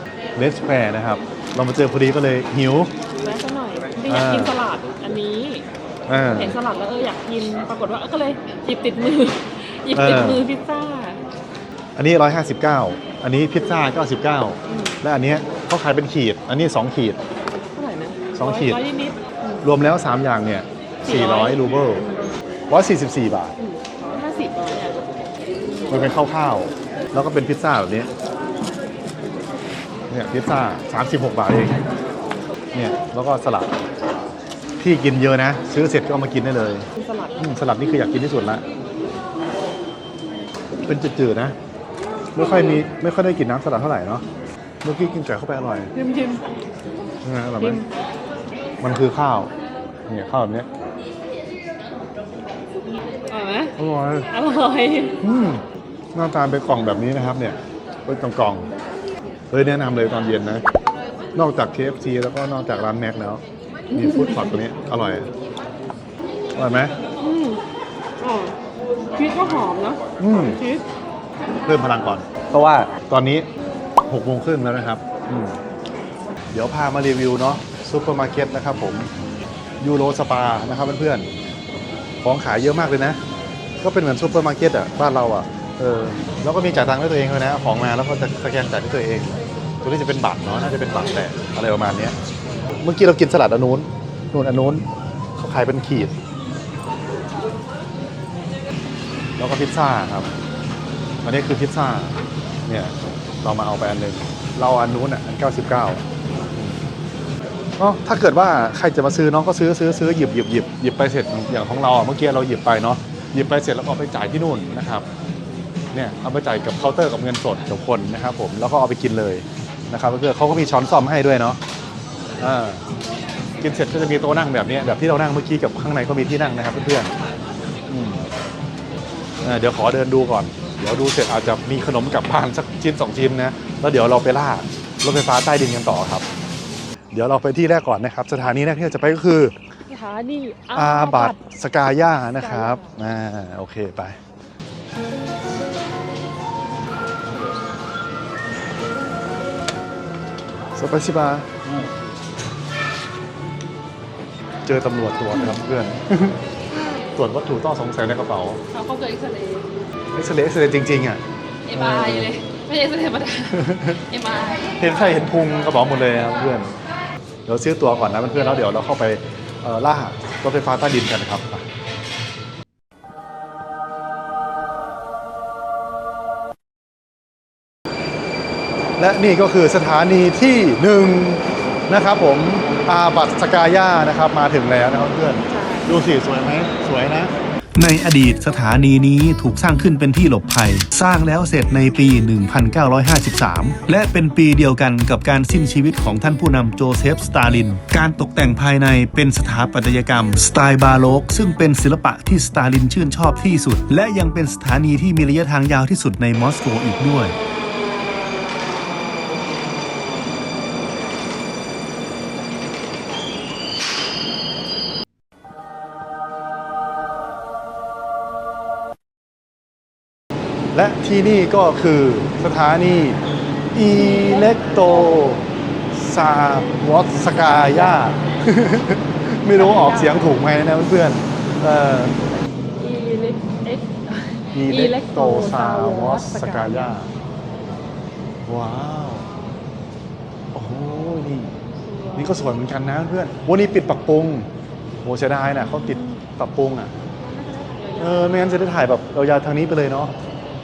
เลสแควร์นะครับ เรามาเจอพอดีก็เลยหิว แวะสักหน่อยไม่อยากกินสลัดอันนี้ อ่า เห็นสลัดแล้วเอออยากกิน ปรากฏว่าเออก็เลยหยิบติดมือ หยิบติดเออมือพิซซ่า อันนี้ 159 อันนี้พิซซ่าอืม99 และอันเนี้ยเขาขายเป็นขีด อันนี้ 2 ขีด เท่าไหร่นะสองขีด ร้อยนิดๆอืม รวมแล้ว 3 อย่างเนี่ย 400รูเบิล 144 บาทอืมห้าสิบร้อยอะมันเป็นข้าวๆ แล้วก็เป็นพิซซ่าแบบนี้ เนี่ยพิซซ่า 36 บาทเอง เนี่ยแล้วก็สลัดที่กินเยอะนะ ซื้อเสร็จก็เอามากินได้เลยกินสลัดอืมสลัดนี่คืออยากกินที่สุดละ เป็นจืดๆนะ ไม่ค่อยมีไม่ค่อยได้กินน้ำสลัดเท่าไหร่เนาะ เมื่อกี้กินไก่เข้าไปอร่อยชิมชิมนะอร่อยชิไหมมมันคือข้าว เนี่ยข้าวแบบเนี้ย อร่อยไหมอร่อย อร่อย อืมหน้าตาเป็นกล่องแบบนี้นะครับ เนี่ยเป็นกล่องกล่องๆเลยแนะนำเลยตอนเย็นนะ นอกจาก KFC แล้วก็นอกจากร้านแม็กแล้ว มีฟู้ดคอร์ทตัวนี้อร่อย อร่อยไหมอืมอ๋อชีสก็หอมนะอืมชีสเพิ่มพลังก่อน เพราะว่าตอนนี้หกโมงครึ่งแล้วนะครับ อืมเดี๋ยวพามารีวิวเนาะซูเปอร์มาร์เก็ตนะครับผมยูโรสปานะครับเพื่อนๆของขายเยอะมากเลยนะ ก็เป็นเหมือนซูเปอร์มาร์เก็ตอะบ้านเราอะเออแล้วก็มีจ่ายตังค์ด้วยตัวเองเลยนะของมาแล้วก็จะสแกนจ่ายด้วยตัวเอง ตัวนี้จะเป็นบัตรเนาะน่าจะเป็นบัตรแต่อะไรประมาณเนี้ยเมื่อกี้เรากินสลัดอันนู้นนู่นอันนู้นเขาขายเป็นขีด แล้วก็พิซซ่าครับอันนี้คือพิซซ่าเนี่ยเรามาเอาไปอันหนึ่งเราอันนู้นอะอัน99เนาะถ้าเกิดว่าใครจะมาซื้อน้องก็ซื้อซื้อซื้อหยิบหยิบหยิบหยิบไปเสร็จอย่างของเราอะเมื่อกี้เราหยิบไปเนาะ หยิบไปเสร็จแล้วเอาไปจ่ายที่นู่นนะครับเนี่ยเอาไปจ่ายกับเคาน์เตอร์กับเงินสดกับคนนะครับผมแล้วก็เอาไปกินเลยนะครับเพื่อนๆเขาก็มีช้อนซ่อมให้ด้วยเนาะอ่ากินเสร็จก็จะมีโต๊ะนั่งแบบนี้แบบที่เรานั่งเมื่อกี้กับข้างในก็มีที่นั่งนะครับเพื่อนๆอืมเออเดี๋ยวขอเดินดูก่อน เดี๋ยวดูเสร็จอาจจะมีขนมกลับบ้านสักชิ้นสองชิ้นนะแล้วเดี๋ยวเราไปล่ารถไฟฟ้าใต้ดินกันต่อครับ เดี๋ยวเราไปที่แรกก่อนนะครับ สถานีแรกที่เราจะไปก็คือ ถานีอาบัตสกาย่านะครับอ่าโอเคไป สปาชิบา เจอตำรวจตรวจนะครับเพื่อน ตรวจวัตถุต้องสงสัยในกระเป๋าเขาก็เจอเอ็กซเรย์เอ็กซเรย์เอ็กซเรย์จริง ๆ อะ เอ็มไอเลย ไม่ใช่เอ็กซเรย์ธรรมดาเอ็มไอ เห็นใครเห็นพุงกระเป๋าหมดเลยครับเพื่อน เดี๋ยวซื้อตัวก่อนนะเพื่อนๆแล้วเดี๋ยวเราเข้าไปเอ่อ ล่ารถไฟฟ้าใต้ดินกันครับไปและนี่ก็คือสถานีที่หนึ่งนะครับผมอาบัตสกาย่านะครับมาถึงแล้วนะครับเพื่อนดูสิสวยไหมสวยนะ ในอดีตสถานีนี้ถูกสร้างขึ้นเป็นที่หลบภัย สร้างแล้วเสร็จในปี 1953 และเป็นปีเดียวกันกับการสิ้นชีวิตของท่านผู้นำโจเซฟ สตาลิน การตกแต่งภายในเป็นสถาปัตยกรรม สไตล์บาโลก ซึ่งเป็นศิลปะที่สตาลินชื่นชอบที่สุด และยังเป็นสถานีที่มีระยะทางยาวที่สุดในมอสโกอีกด้วย และที่นี่ก็คือสถานีอิเล็กโตซาวอสกายาไม่รู้ออกเสียงถูกไหมนะเพื่อนๆเอ่ออีเล็กเอ็กอิเล็กโตซาวอสกายาว้าว โอ้โหนี่ นี่ก็สวยเหมือนกันนะเพื่อน วันนี้ปิดปรับปรุงโหเสียดายนะเขาติดปรับปรุงอะ เออ ไม่งั้นจะได้ถ่ายแบบยาวๆทางนี้ไปเลยเนาะ